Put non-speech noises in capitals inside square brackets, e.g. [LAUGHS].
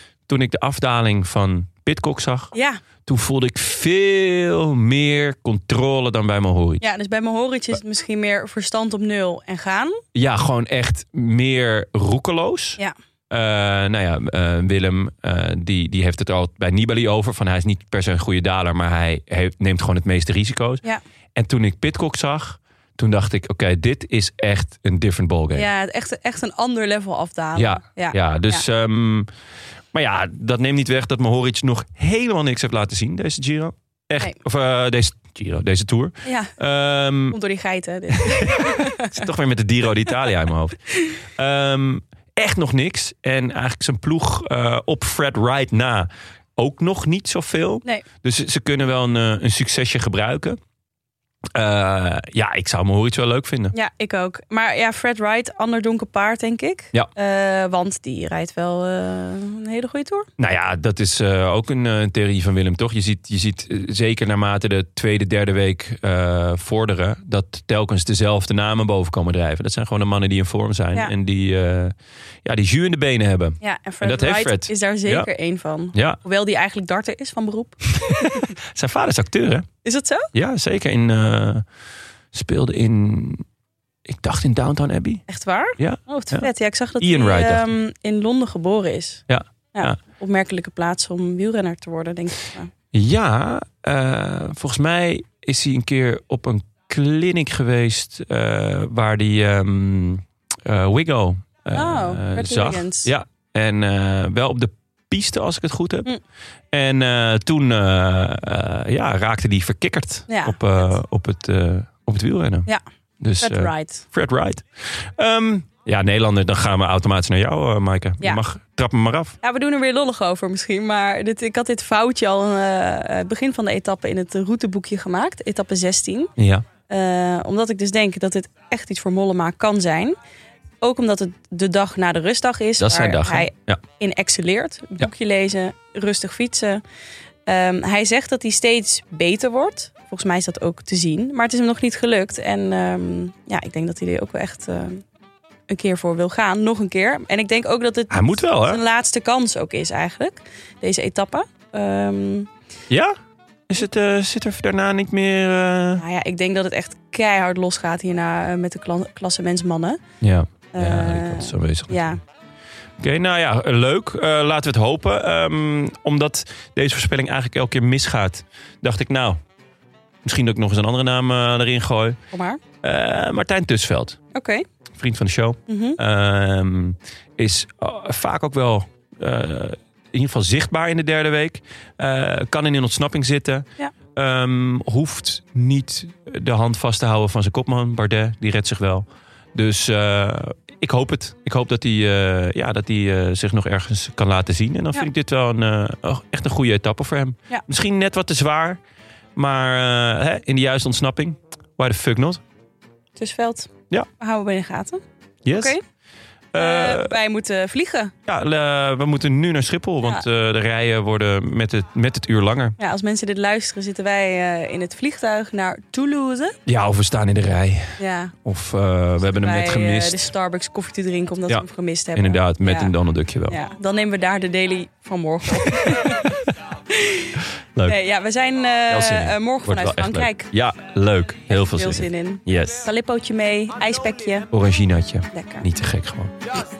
toen ik de afdaling van Pitcock zag... Ja, toen voelde ik veel meer controle dan bij Mohoric. Ja, ja, dus bij mijn horentje is het misschien meer verstand op nul en gaan. gewoon echt meer roekeloos. Ja. Eh, nou ja, eh, Willem eh, die, die heeft het al bij Nibali over. Van hij is niet per se een goede daler, maar hij heeft, neemt gewoon het meeste risico's. Ja. En toen ik Pitcock zag, toen dacht ik: oké, dit is echt een different ballgame. Ja, echt, echt een ander level afdalen. Ja, ja. ja. dus. ehm, maar ja, dat neemt niet weg dat Mohoric nog helemaal niks heeft laten zien deze Giro. Echt, Nee. of eh, deze Giro, deze Tour. Ja, Ehm, komt door die geiten. dus. [LAUGHS] dit. Het is toch weer met de Giro d'Italia in mijn hoofd. Ehm, echt nog niks. En eigenlijk zijn ploeg eh, op Fred Wright na ook nog niet zoveel. Nee. Dus ze, ze kunnen wel een, eh, een succesje gebruiken. Eh, ja, ik zou Mohoric wel leuk vinden. Ja, ik ook. Maar ja, Fred Wright, ander donker paard, denk ik. Ja. Eh, want die rijdt wel eh, een hele goede tour. Nou ja, dat is eh, ook een eh, theorie van Willem, toch? Je ziet, je ziet eh, zeker naarmate de tweede, derde week eh, vorderen... dat telkens dezelfde namen boven komen drijven. Dat zijn gewoon de mannen die in vorm zijn. Ja. En die, eh, ja, die jus in de benen hebben. Ja, en Fred dat heeft Wright Fred. is daar zeker één van. Ja, Hoewel die eigenlijk darter is van beroep. zijn vader is acteur, hè? Is dat zo? Ja, zeker. In, eh, speelde in... Ik dacht in Downtown Abbey. Echt waar? Ja. Oh, wat Ja. vet. Ja, ik zag dat Ian hij Wright, dacht ehm, in Londen geboren is. Ja. ja. Ja. Opmerkelijke plaats om wielrenner te worden, denk ik. Ja. Ja, eh, volgens mij is hij een keer op een clinic geweest eh, waar die ehm, eh, Wiggo eh, Oh, Bradley zag. Wiggins. Ja, en eh, wel op de piste als ik het goed heb. Hm. En eh, toen eh, eh, ja, raakte die verkikkerd Ja, op, eh, vet. op, het, eh, op het wielrennen. Ja, dus, Fred eh, Wright. Fred Wright. Ehm, ja, Nederlander, dan gaan we automatisch naar jou, eh, Maaike. Ja. Je mag, trap me maar af. Ja, we doen er weer lollig over misschien. Maar dit, ik had dit foutje al eh, eh, begin van de etappe in het routeboekje gemaakt. Etappe 16. Ja. Eh, omdat ik dus denk dat dit echt iets voor Mollema kan zijn. Ook omdat het de dag na de rustdag is. Dat is zijn waar dag. hè? Hij Ja. in excelleert. Ja. Boekje lezen, rustig fietsen. Ehm, hij zegt dat hij steeds beter wordt. Volgens mij is dat ook te zien. Maar het is hem nog niet gelukt. En ehm, ja, ik denk dat hij er ook wel echt ehm, een keer voor wil gaan. Nog een keer. En ik denk ook dat het Hij moet wel, hè? zijn laatste kans ook is eigenlijk. Deze etappe. Ehm, Ja? Is het, eh, zit er daarna niet meer... eh, nou ja, ik denk dat het echt keihard losgaat hierna eh, met de kla klassementsmannen. Ja, Eh, die kant is aanwezig. ja. Oké, nou ja, leuk. Eh, laten we het hopen. Ehm, omdat deze voorspelling eigenlijk elke keer misgaat, dacht ik nou... Misschien dat ik nog eens een andere naam eh, erin gooi. Kom maar. Eh, Martijn Tusveld, Oké. vriend van de show. Mhm. Ehm, is eh, vaak ook wel eh, in ieder geval zichtbaar in de derde week. Eh, kan in een ontsnapping zitten. Ja. Ehm, hoeft niet de hand vast te houden van zijn kopman, Bardet. Die redt zich wel. Dus eh, ik hoop het. Ik hoop dat hij eh, ja, dat hij eh, zich nog ergens kan laten zien. En dan Ja. vind ik dit wel een, eh, oh, echt een goede etappe voor hem. Ja. Misschien net wat te zwaar. Maar eh, hè, in de juiste ontsnapping. Why the fuck not? Tusveld. Ja. We houden we in de gaten. Yes. Oké. Eh, Eh, wij moeten vliegen. Ja, le- we moeten nu naar Schiphol, want eh, de rijen worden met het, met het uur langer. Ja, als mensen dit luisteren, zitten wij eh, in het vliegtuig naar Toulouse. Ja, of we staan in de rij. Ja, Of eh, we hebben hem bij, net eh, de gemist. Starbucks koffie te drinken, omdat Ja, we hem gemist hebben. Inderdaad, met Ja. een Donald Duckje wel. Ja, dan nemen we daar de daily van morgen op. Leuk. Nee, ja, we zijn eh, Wel zin in. eh, morgen Wordt wel echt vanuit leuk. Frankrijk. Ja, leuk. Heel veel Veel zin in. zin in. Yes. Calippootje mee, ijspekje. Oranginaatje. Lekker. Niet te gek gewoon.